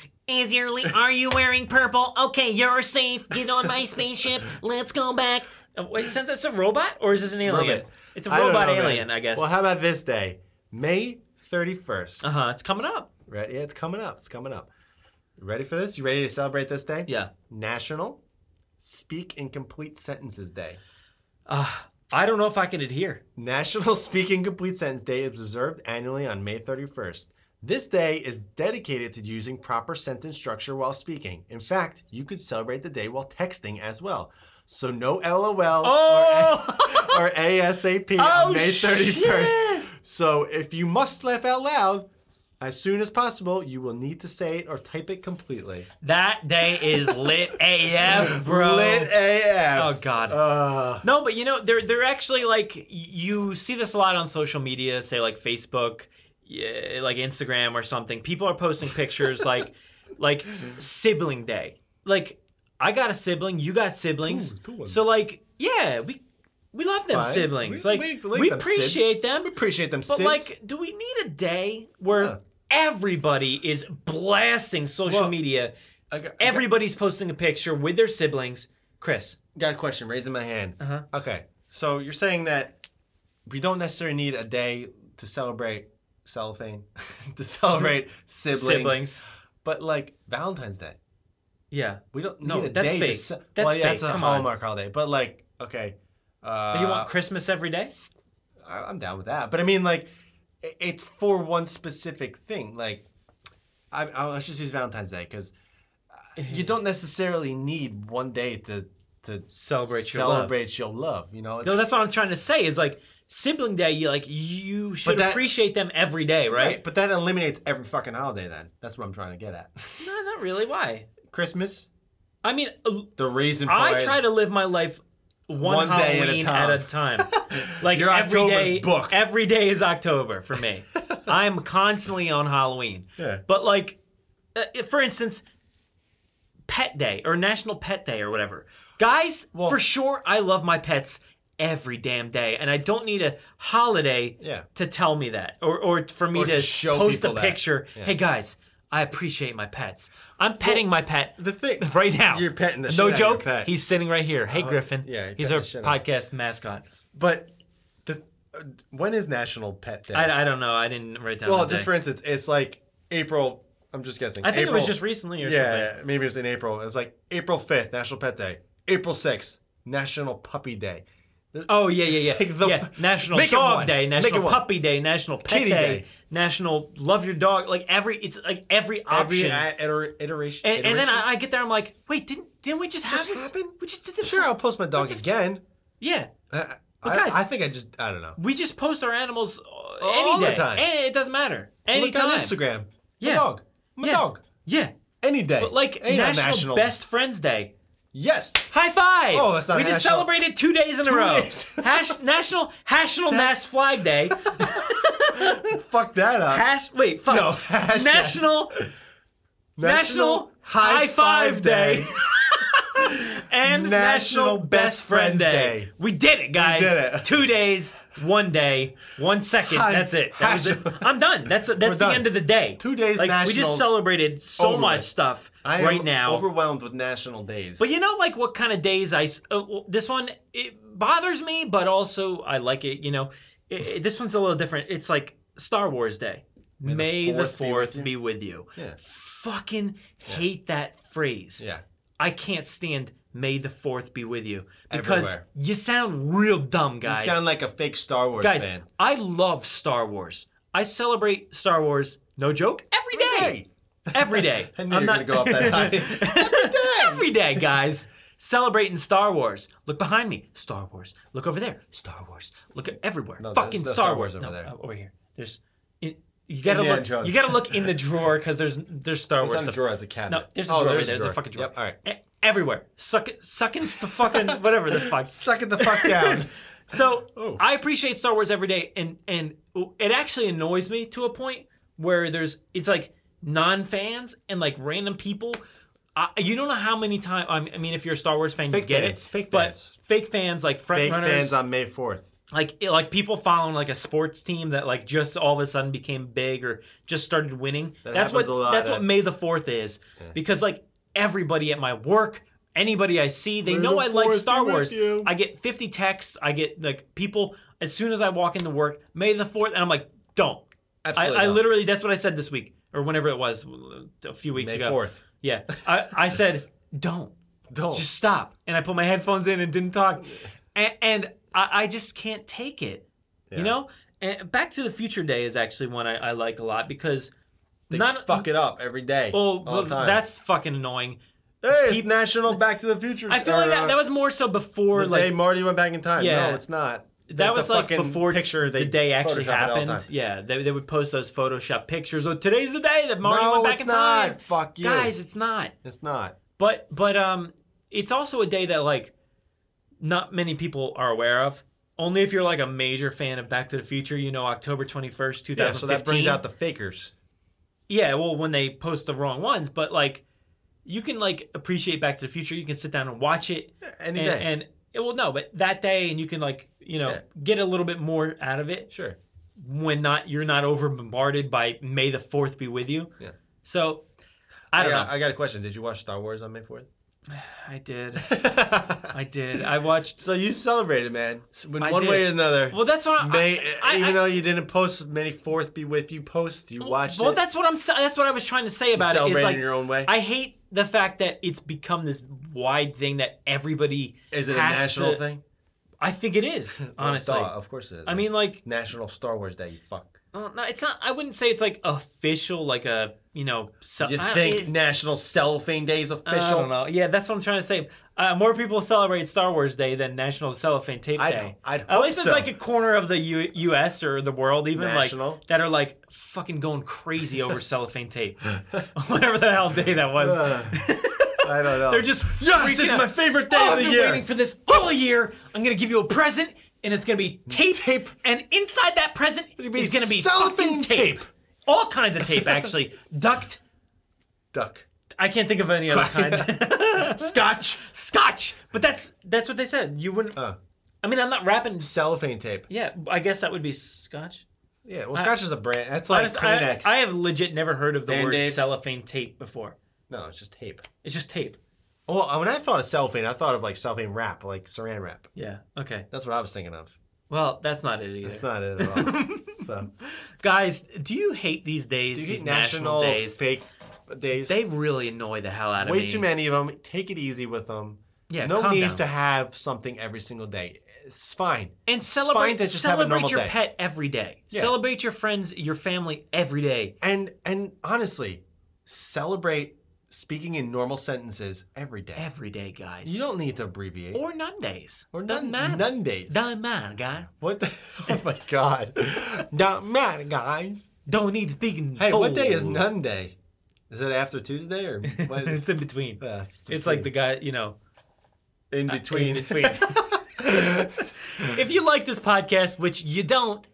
Is your le- are you wearing purple? Okay, you're safe. Get on my spaceship. Let's go back. Uh, Wait, since that's a robot or is this an alien? Robot. It's a I don't robot know, man. alien, I guess. Well, how about this day, May thirty first? uh huh. It's coming up. Right? Yeah, it's coming up. It's coming up. You Ready for this? You ready to celebrate this day? Yeah. National Speak in Complete Sentences Day. I don't know if I can adhere. National Speaking Complete Sentence Day is observed annually on May 31st. This day is dedicated to using proper sentence structure while speaking. In fact, you could celebrate the day while texting as well. So no LOL Oh! or, or ASAP Oh, on May 31st. shit! So if you must laugh out loud, as soon as possible, you will need to say it or type it completely. That day is lit AF, bro. Lit AF. Oh God. Uh, No, but you know they're they're actually like y- you see this a lot on social media, say like Facebook, yeah, like Instagram or something. People are posting pictures like like sibling day. Like I got a sibling, you got siblings. Two- two ones. so like yeah, we we love them guys, siblings. we- like we- we, we like them appreciate sibs. them. We appreciate them But sibs. like, do we need a day where Yeah. everybody is blasting social Well, media? I got- I got- Everybody's posting a picture with their siblings. Chris, Got a question. Raising my hand. Uh-huh. Okay. So you're saying that we don't necessarily need a day to celebrate cellophane, to celebrate siblings, Siblings. but like Valentine's Day. Yeah. We don't No, need a that's day to fake. ce- That's well, yeah, that's fake. a Come on. Hallmark holiday. But like, okay, uh, But you want Christmas every day? I- I'm down with that. But I mean, like, i- it's for one specific thing. Like, I, I let's just use Valentine's Day because Mm-hmm. you don't necessarily need one day to to Celebrate your love. celebrate your love. You know, it's, No, that's what I'm trying to say is like sibling day, you like you should that- appreciate them every day, right? right. But that eliminates every fucking holiday. Then that's what I'm trying to get at. No, not really. Why? Christmas, I mean, uh, the reason for I it try is- to live my life one, One day at a Halloween at a time. like Your every October's day, booked. every day is October for me. I'm constantly on Halloween. Yeah. But like, uh, for instance, Pet Day or National Pet Day or whatever. Guys, for sure, I love my pets every damn day, and I don't need a holiday Yeah. to tell me that, or or for me Or to, to show post a people that. picture. Hey guys, I appreciate my pets. I'm petting my pet the thing right now. You're petting the no shit out of your joke. pet. Oh, He's sitting right here. Hey Griffin. yeah, he's pet our the shit out podcast mascot. But the uh, when is National Pet Day? I, I don't know. I didn't write down. well, the just day. for instance, it's like April. I'm just guessing. I think April, it was just recently or something. yeah, maybe it's in April. It's like April 5th, National Pet Day. April 6th, National Puppy Day. There's- Oh yeah, yeah, yeah. Like the- yeah. National Make it Dog one. Day, Make National it one. Puppy Day, National Pet Kitty Day, Day. National Love Your Dog. Like every, it's like every every option. i- iter- iteration. and, and then iteration. I, I get there, I'm like, wait, didn't didn't we just have Just this? happened? We just did this. sure I'll post my dog What the- again. Yeah, I, I- But guys- I think I just I don't know. we just post our animals uh, All any the day, time. and it doesn't matter. Any Look on time. Instagram. My Yeah. dog. My Yeah. dog. Yeah, Any day. but like Ain't no National, Best Friends Day. Yes. High five! Oh, that's not We just national. celebrated two days in a row. days. Hash National National Mass Flag Day. Fuck that up. Hash wait, fuck. No, hashtag. National National High Five Day. and National, National Best Best Friend Friends Day. Day. We did it, guys. did it. Two days, one day, one second. Hi- that's it. That was it. hash- I'm done. That's that's We're the done. end of the day. Two days Like we just nationals celebrated so over much with. stuff I am right now. overwhelmed with national days. But you know, like what kind of days I s- uh, well, this one it bothers me, but also I like it. You know, It- it- this one's a little different. It's like Star Wars Day. May the fourth be with you. Yeah. Fucking hate that phrase. yeah. I can't stand May the fourth be with you because Everywhere. you sound real dumb, guys. You sound like a fake Star Wars guys, fan. I love Star Wars. I celebrate Star Wars. No joke. Every day. Hey. Every day. I knew you were gonna go up that high. Every day, guys. Celebrating Star Wars. Look behind me. Star Wars. Look over there. Star Wars. Look at everywhere. No, Fucking there's no Star Star Wars. Wars no, over there. uh, over here. There's. In, you gotta Indiana look. Jones. You gotta look in the drawer because there's there's Star It's Wars. not a stuff. drawer, it's a cabinet. No, there's a Oh, drawer. There's, a, fucking drawer. Yep, all right. E- everywhere. Suck sucking the fucking whatever the fuck. Suck it the fuck down. So Oh. I appreciate Star Wars every day, and and it actually annoys me to a point where there's it's like non fans and like random people. I, you don't know how many times. I mean, if you're a Star Wars fan, you Fake get fans, it. fake but fans. fake fans, like front Fake runners, fans on May 4th. like like people following like a sports team that like just all of a sudden became big or just started winning. that's what happens a lot, that's what uh, May the Fourth is because like everybody at my work, anybody I see, they know the I like 4th be Star with Wars. you. I get fifty texts. I get like people as soon as I walk into work, May the Fourth, and I'm like, don't. I, Absolutely I not. literally that's what I said this week or whenever it was a few weeks May ago. 4th. Yeah, I I said don't Don't. just stop. And I put my headphones in and didn't talk. And, and I, I just can't take it. You Yeah. know? And Back to the Future Day is actually one I, I like a lot because not fuck it up every day. Oh, all well, the time. that's fucking annoying. hey, it's National Back to the Future. uh, I feel like that, that was more so before the like day Marty went back in time. Yeah. No, it's not. that was like fucking before picture they the day actually Photoshop it all the happened. time. Yeah, they, they would post those Photoshop pictures. Oh, today's the day that Marty No, went back it's in not. time. Fuck you. guys, it's not. It's not. But but um, it's also a day that like not many people are aware of. Only if you're like a major fan of Back to the Future, you know October 21st, 2015. Yeah, so that brings out the fakers. Yeah, well, when they post the wrong ones, but like you can like appreciate Back to the Future, you can sit down and watch it any and, day. and it will no, but that day and you can like, you know, Yeah. get a little bit more out of it Sure. when not you're not over bombarded by May the 4th be with you. Yeah. So I don't I got, know. I got a question. Did you watch Star Wars on May 4th? I did. I did. I watched. so you celebrated, man, S- in I one way did. or another. Well, that's what I- May, e, I, even I, though you didn't post many Fourth Be With You posts, you watched well, it. that's what I'm. s- That's what I was trying to say about it. Is celebrated like in your own way. I hate the fact that it's become this wide thing that everybody Is it a has national to- thing? I think it is honestly. Duh, of course it is. I mean, like, National Star Wars Day. You fuck. uh, no, it's not. I wouldn't say it's like official, like a you know. So, You Uh, I- think it- National Cellophane Day is I official? don't know. Yeah, that's what I'm trying to say. Uh, more people celebrate Star Wars Day than National Cellophane Tape I'd- Day. I'd At hope least so. there's like a corner of the U- U.S. or the world, even National. like that are like fucking going crazy over cellophane tape, whatever the hell day that was. Ugh. I don't know. They're just Uh, yes, freaking it's out. my favorite day Oh, of I've the been year. Waiting for this all year. I'm gonna give you a present, and it's gonna be tape. Tape. And inside that present be is gonna be cellophane fucking tape. tape. All kinds of tape, actually. Duct. Duck, I can't think of any other kinds. Scotch, Scotch. But that's that's what they said. You wouldn't. Oh. I mean, I'm not rapping. cellophane tape. Yeah, I guess that would be Scotch. Yeah, well, Scotch is a brand. That's like Honest- I, Kleenex. I have legit never heard of the word Band-Aid. cellophane tape before. no, it's just tape. It's just tape. Well, when I thought of cellophane, I thought of like cellophane wrap, like Saran wrap. Yeah. Okay. That's what I was thinking of. Well, that's not it either. It's not it at all. so, Guys, do you hate these days? you these get national, national days. fake days. They really annoy the hell out of way me. too many of them. Take it easy with them. Yeah, no calm need down. to have something every single day. It's fine. And It's celebrate, fine to just have a celebrate normal your day. pet every day. Yeah. Celebrate your friends, your family every day. And and honestly, celebrate speaking in normal sentences every day. Every day, guys. you don't need to abbreviate. or none days. Or Doesn't matter. none, none days. Doesn't matter, guys. What the? Oh my god. Not matter, guys. Don't need to think. Oh. in Hey, what day is full. none day? Is it after Tuesday or what? it's in between. Uh, it's It's like the guy, you know, in between. in between. if you like this podcast, which you don't,